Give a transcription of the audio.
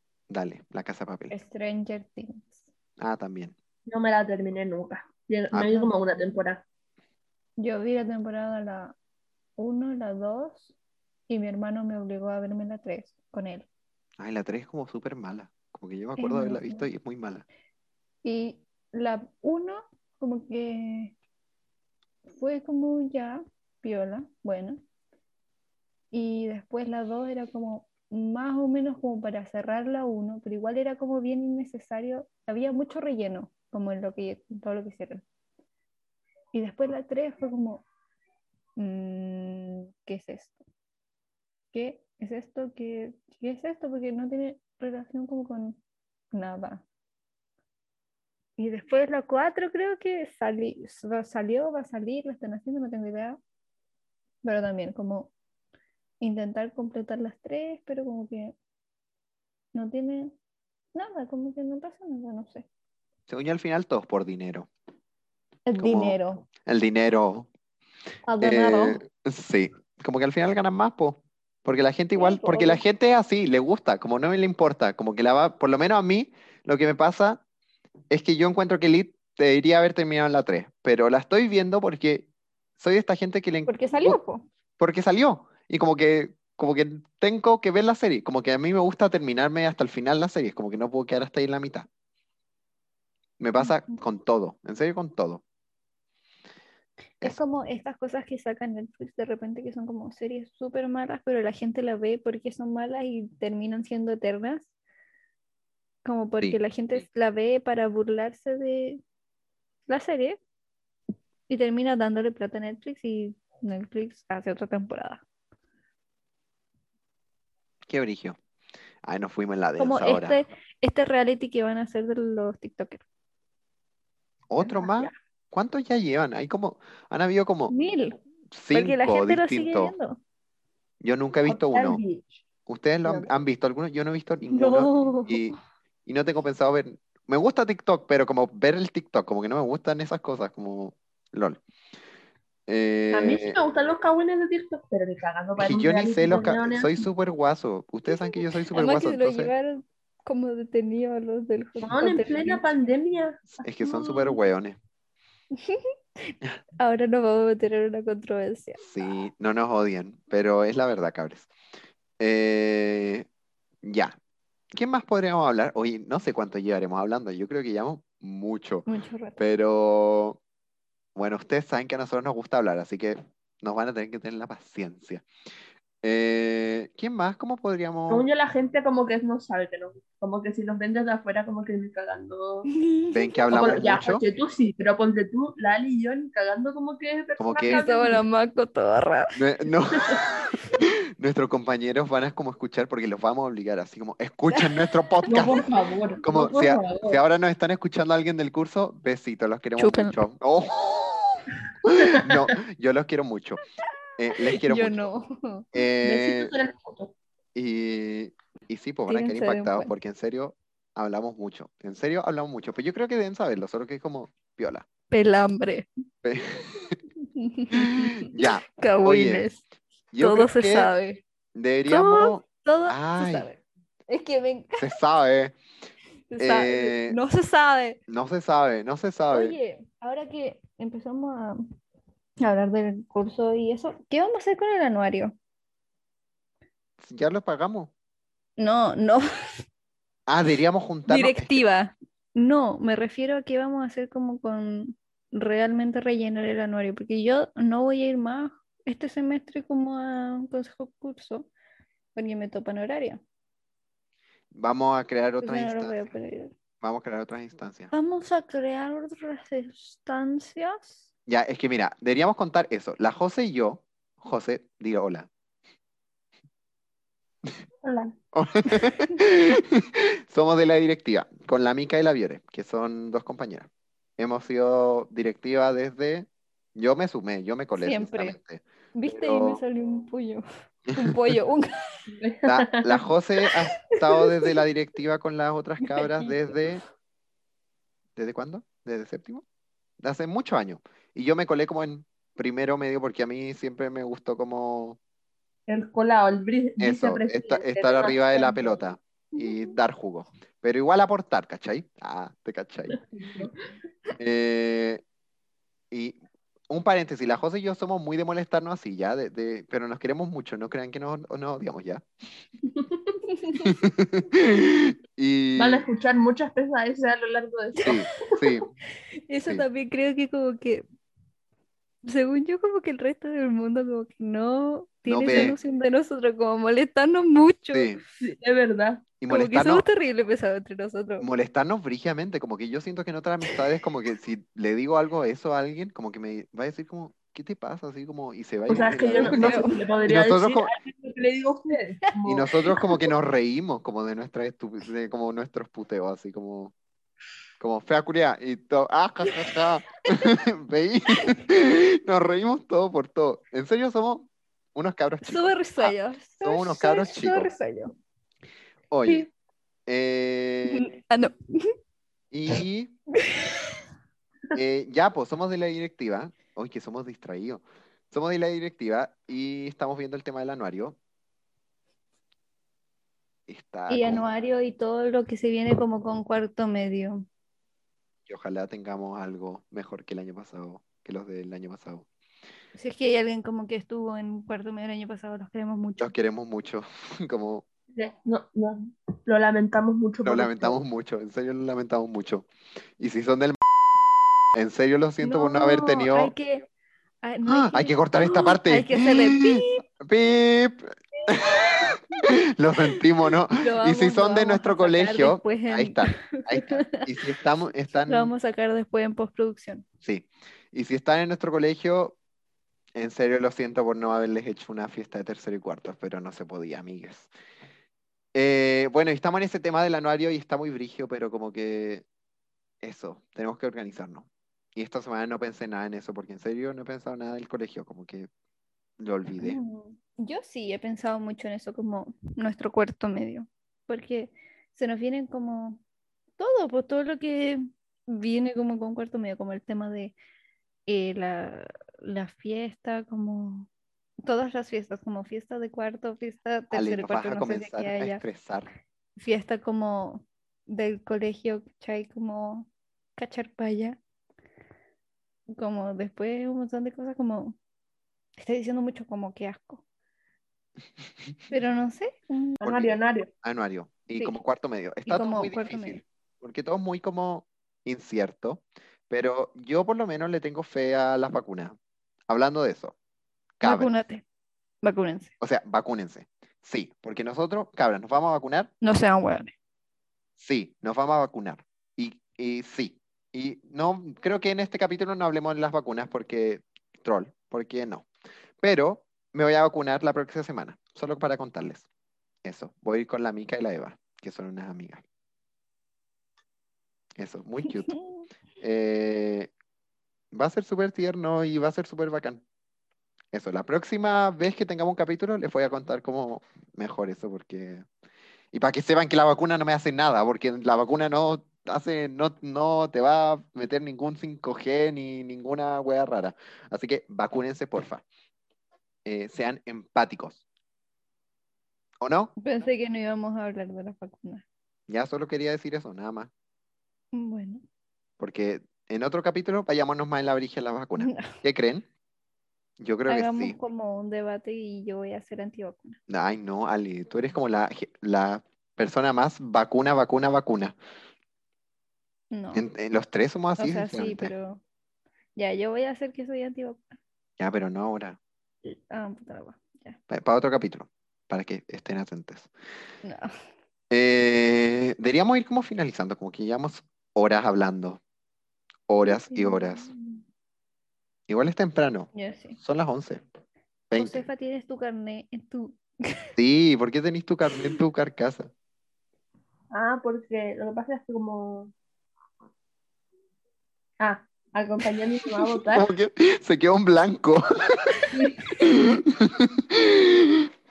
Dale, la casa de papel. Stranger Things. Ah, también. No me la terminé nunca. Llega- Ah. Me vi como una temporada. Yo vi la temporada la 1, la 2 y mi hermano me obligó a verme la 3 con él. Ay, la 3 es como súper mala. Como que yo me Es acuerdo de haberla muy visto y es muy mala. Y la 1 como que fue como ya viola, bueno. Y después la 2 era como más o menos como para cerrar la 1, pero igual era como bien innecesario. Había mucho relleno, como en lo que, en todo lo que hicieron. Y después la 3 fue como, mm, ¿qué es esto? ¿Qué es esto? ¿Qué, ¿Qué es esto? Porque no tiene relación como con nada. Y después la 4 creo que sali- va- salió, va a salir, la están haciendo, no tengo idea. Pero también como intentar completar las tres, pero como que no tiene nada, como que no pasa nada, no sé. Según yo, al final todos por dinero. El Como- dinero. El dinero. El Eh, sí, como que al final ganan más, po. Porque la gente Sí, igual, po, porque la obvio. gente es así, le gusta, como no me le importa, como que la va, por lo menos a mí, lo que me pasa es que yo encuentro que Elite debería haber terminado en la 3, pero la estoy viendo porque soy de esta gente que le, en- uh, Porque salió, po. porque salió, y como que, como que tengo que ver la serie, como que a mí me gusta terminarme hasta el final la serie, como que no puedo quedar hasta ahí en la mitad. Me pasa Ujú. con todo, en serio con todo. Es como estas cosas que sacan Netflix de repente que son como series súper malas, pero la gente la ve porque son malas y terminan siendo eternas. Como porque Sí, la gente sí. la ve para burlarse de la serie y termina dándole plata a Netflix y Netflix hace otra temporada. Qué brillo. Ay, nos fuimos en la Como densa ahora. este, este reality que van a hacer de los TikTokers. ¿Otro más? Ah, Ya. ¿Cuántos ya llevan? Hay como, han habido como Mil. Porque la cinco gente lo sigue distintos. viendo. Yo nunca he visto Hotel uno. Beach. ¿Ustedes lo han, Yo- han visto alguno? Yo no he visto ninguno. No. Y, y no tengo pensado ver. Me gusta TikTok, pero como ver el TikTok, como que no me gustan esas cosas, como LOL. A mí sí Eh, me gustan los cagüines de TikTok, pero ni cagando para que un yo ni reality sé los de ca- weones. soy súper guaso. Ustedes saben que yo soy súper Además guaso, que lo entonces llevaron como detenido a los del Weón, en hotel. plena pandemia. es que son No. súper hueones. Ahora nos vamos a tener una controversia. Sí, no nos odian, pero es la verdad, cabres. Eh, ya. ¿Qué más podríamos hablar? Oye, no sé cuánto llevaremos hablando. Yo creo que llevamos mucho, Mucho rato. pero bueno, ustedes saben que a nosotros nos gusta hablar, así que nos van a tener que tener la paciencia. Eh, ¿quién más? ¿Cómo podríamos? Según yo, la gente como que no sabe que no. Como que si los ven desde afuera, como que ni cagando. Ven que O hablamos por- ya, mucho. ponte tú sí, pero ponte tú, Lali y yo ni cagando como que es Como persona que- cagando. Estaba la más cotorra. Nue- no- Nuestros compañeros van a como escuchar porque los vamos a obligar, así como escuchen nuestro No, podcast. por favor. Como no, por si, a- favor. si ahora nos están escuchando alguien del curso, besitos, los queremos Chúpenlo. mucho. Oh. No, yo los quiero mucho. Eh, les quiero Yo mucho. no. Eh, Besitos en el foto. y, y sí, pues van a quedar Tírense de un impactados puente. porque en serio hablamos mucho. En serio hablamos mucho. Pues yo creo que deben saberlo, solo que es como piola. Pelambre. Pe- Ya, Cagüines. yo Todo creo se que sabe. deberíamos. Todo Ay. se sabe. Es que ven, Se sabe, se sabe. Eh, no se sabe. no se sabe, no se sabe. Oye, ahora que empezamos a a hablar del curso y eso, ¿qué vamos a hacer con el anuario? Ya lo pagamos. No, no, Ah, deberíamos juntarnos. directiva. No, me refiero a qué vamos a hacer como con realmente rellenar el anuario, porque yo no voy a ir más este semestre como a un consejo curso, porque me topan horario. Vamos a crear Entonces otras no lo voy a instancias. poder ir. Vamos a crear otras instancias. Vamos a crear otras instancias. Ya, es que mira, deberíamos contar eso. La José y yo, José, diga hola. Hola. Somos de la directiva, con la Mica y la Viore, que son dos compañeras. Hemos sido directiva desde. Yo me sumé, yo me colé. Siempre. sinceramente. ¿Viste? Y Pero- me salió un pollo. Un pollo, un La, la José ha estado desde la directiva con las otras cabras Gallito. desde. ¿Desde cuándo? ¿Desde séptimo? De hace muchos años. Y yo me colé como en primero medio porque a mí siempre me gustó como El colado, el bri- eso, esta- vicepresidente, estar ¿no? arriba de la pelota y dar jugo. Pero igual aportar, ¿cachai? Ah, te cachai. Eh, y un paréntesis, la José y yo somos muy de molestarnos así, ya, de, de- pero nos queremos mucho, no crean que nos, nos odiamos ya. y, Van a escuchar muchas pesadillas a lo largo de este esto. sí, sí, Eso Sí. también creo que como que, según yo, como que el resto del mundo como que no tiene ve. esa noción de nosotros, como molestarnos mucho, sí. Sí, de verdad. Y como que somos molestarnos, terrible pesados entre nosotros. molestarnos brígidamente, como que yo siento que en otras amistades, como que si le digo algo a eso a alguien, como que me va a decir como, ¿qué te pasa? Así como, y se va a O ir sea, es que yo no, No, no sé si le podría y nosotros decir como- a alguien lo que le digo a ustedes. Y Como, nosotros como que nos reímos como de nuestra estu- de como nuestros puteos, así como como fea culia y todo, ah, ja, ja, ja. ¿Veí? Nos reímos todo por todo. En serio somos unos cabros chicos. Ah, Somos risueños, somos unos cabros somos chicos. risueños. Oye, eh, Ah, no. y eh, ya pues somos de la directiva, hoy que somos distraídos. Somos de la directiva y estamos viendo el tema del anuario. Está Y ah, como- anuario y todo lo que se viene como con cuarto medio. que ojalá tengamos algo mejor que el año pasado, que los del año pasado. Si es que hay alguien como que estuvo en cuarto medio el año pasado, los queremos mucho. Los queremos mucho, como no, no, lo lamentamos mucho. lo por lamentamos ustedes. mucho, en serio lo lamentamos mucho. Y si son del en serio lo siento por no No, haber tenido hay que, Ah, no ¡Ah! Hay que cortar esta parte. Hay que hacerle pip. ¡Pip! Lo sentimos, ¿no? Lo Y si vamos- lo son de vamos nuestro a sacar colegio, después en- ahí está, ahí está. Y si estamos, están, Lo vamos a sacar después en postproducción. sí. Y si están en nuestro colegio, en serio lo siento por no haberles hecho una fiesta de tercero y cuarto, pero no se podía, amigues. Eh, bueno, y estamos en ese tema del anuario y está muy brigio, pero como que eso, tenemos que organizarnos. Y esta semana no pensé nada en eso, porque en serio no he pensado nada del colegio, como que lo olvidé. Mm, Yo sí he pensado mucho en eso como nuestro cuarto medio, porque se nos vienen como todo, pues todo lo que viene como con cuarto medio, como el tema de eh, la, la fiesta, como todas las fiestas, como fiesta de cuarto, fiesta Ale, tercero y nos cuarto, vas a no sé si comenzar aquí a haya estresar. fiesta como del colegio, ¿cachai? Como cacharpaya. Como después un montón de cosas como... Estoy diciendo mucho como que asco. Pero no sé. mm, Porque- Anuario, anuario. anuario y Sí. como cuarto medio. Está todo como muy cuarto difícil, medio. porque todo es muy como incierto, pero yo por lo menos le tengo fe a las vacunas. Hablando de eso, cabras, Vacúnate. Vacúnense. o sea, vacúnense. Sí, porque nosotros, cabras, nos vamos a vacunar, No sean hueones. sí, nos vamos a vacunar. Y, y sí, y no, creo que en este capítulo no hablemos de las vacunas porque, troll, porque no. Pero me voy a vacunar la próxima semana, solo para contarles. Eso, voy a ir con la Mica y la Eva, que son unas amigas. Eso, muy cute. Eh, va a ser súper tierno y va a ser súper bacán. Eso, la próxima vez que tengamos un capítulo les voy a contar cómo mejor eso, porque... Y para que sepan que la vacuna no me hace nada, porque la vacuna no hace, no, no te va a meter ningún 5G ni ninguna wea rara. Así que vacúnense, porfa. Eh, sean empáticos. ¿O no? Pensé que no íbamos a hablar de las vacunas. Ya solo quería decir eso, nada más. Bueno. Porque en otro capítulo vayámonos más en la origen de las vacunas. ¿Qué creen? Yo creo Hagamos que sí. como un debate y yo voy a ser antivacuna. Ay, no, Ale, tú eres como la, je- la persona más vacuna, vacuna, vacuna. No. En- ah, en los tres somos o así, sea, sí, sinceramente. pero... Ya, yo voy a hacer que soy antivacuna. Ya, pero no ahora. Ah, puta la wea. Ya. Para otro capítulo, para que estén atentos. No. Eh, deberíamos ir como finalizando, como que llevamos horas hablando. Horas y horas. Igual es temprano, Ya sí. son las 11. 20. Josefa, tienes tu carnet en tu. Sí, ¿por qué tenés tu carnet en tu carcasa? Ah, porque lo que pasa es que como... Ah, acompañé a mi mamá a votar. Como que se quedó en blanco.